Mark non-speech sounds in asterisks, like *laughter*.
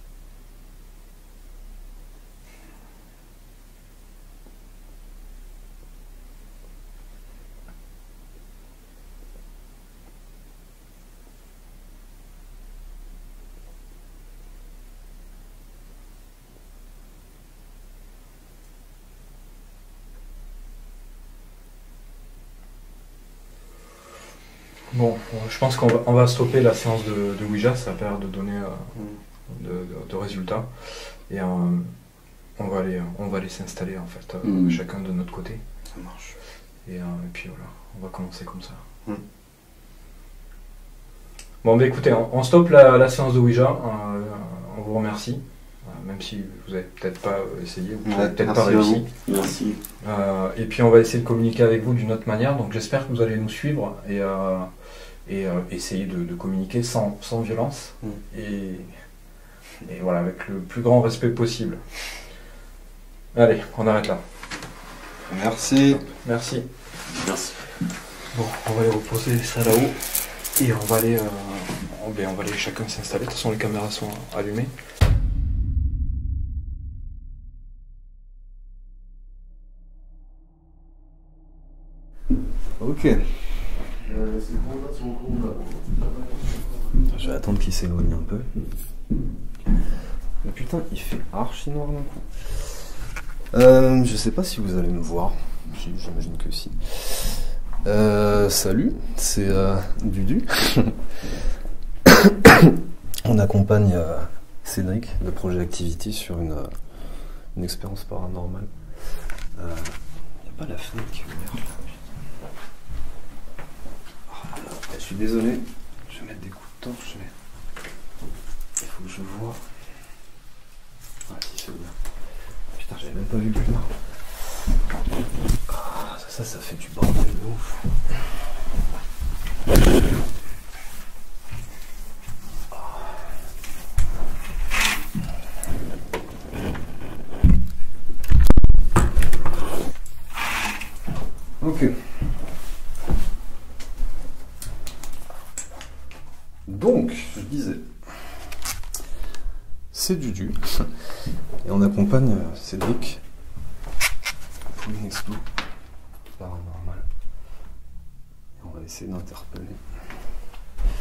Bon, je pense qu'on va, on va stopper la séance de, de Ouija, ça va perdre de donner euh, de, de- de résultats. Et euh, on va aller, on va aller s'installer en fait, euh, Mm. chacun de notre côté. Ça marche. Et, euh, et puis voilà, on va commencer comme ça. Mm. Bon, bah écoutez, on, stoppe la, la séance de Ouija. euh, on vous remercie. euh, même si vous n'avez peut-être pas euh, essayé, vous n'avez Ouais, peut-être pas réussi. Merci. Euh, et puis on va essayer de communiquer avec vous d'une autre manière. Donc j'espère que vous allez nous suivre et, euh, et euh, essayer de, de communiquer sans, sans violence Mm. et, et voilà avec le plus grand respect possible. Allez, on arrête là. Merci. Merci. Merci. Bon, on va aller reposer ça là-haut et on va aller, euh, on, ben, on va aller chacun s'installer. De toute façon, les caméras sont allumées. Ok. Je vais attendre qu'il s'éloigne un peu. Mais putain, il fait archi noir d'un coup. Euh, je sais pas si vous allez me voir. J'imagine que si. Euh, salut, c'est euh, Dudu. *coughs* On accompagne Cédric de Projet Activity sur une, une expérience paranormale. Il n'y a pas la fenêtre qui est ouverte là. Ah là là, Je suis désolé, je vais mettre des coups de torche, mais il faut que je vois. Ouais, si c'est bien. Putain, j'avais même pas vu plus tard. Ah, ça, ça fait du bordel de ouf. Ok. Donc, je disais, c'est Dudu. Et on accompagne euh, Cédric pour une expo paranormale. On va essayer d'interpeller.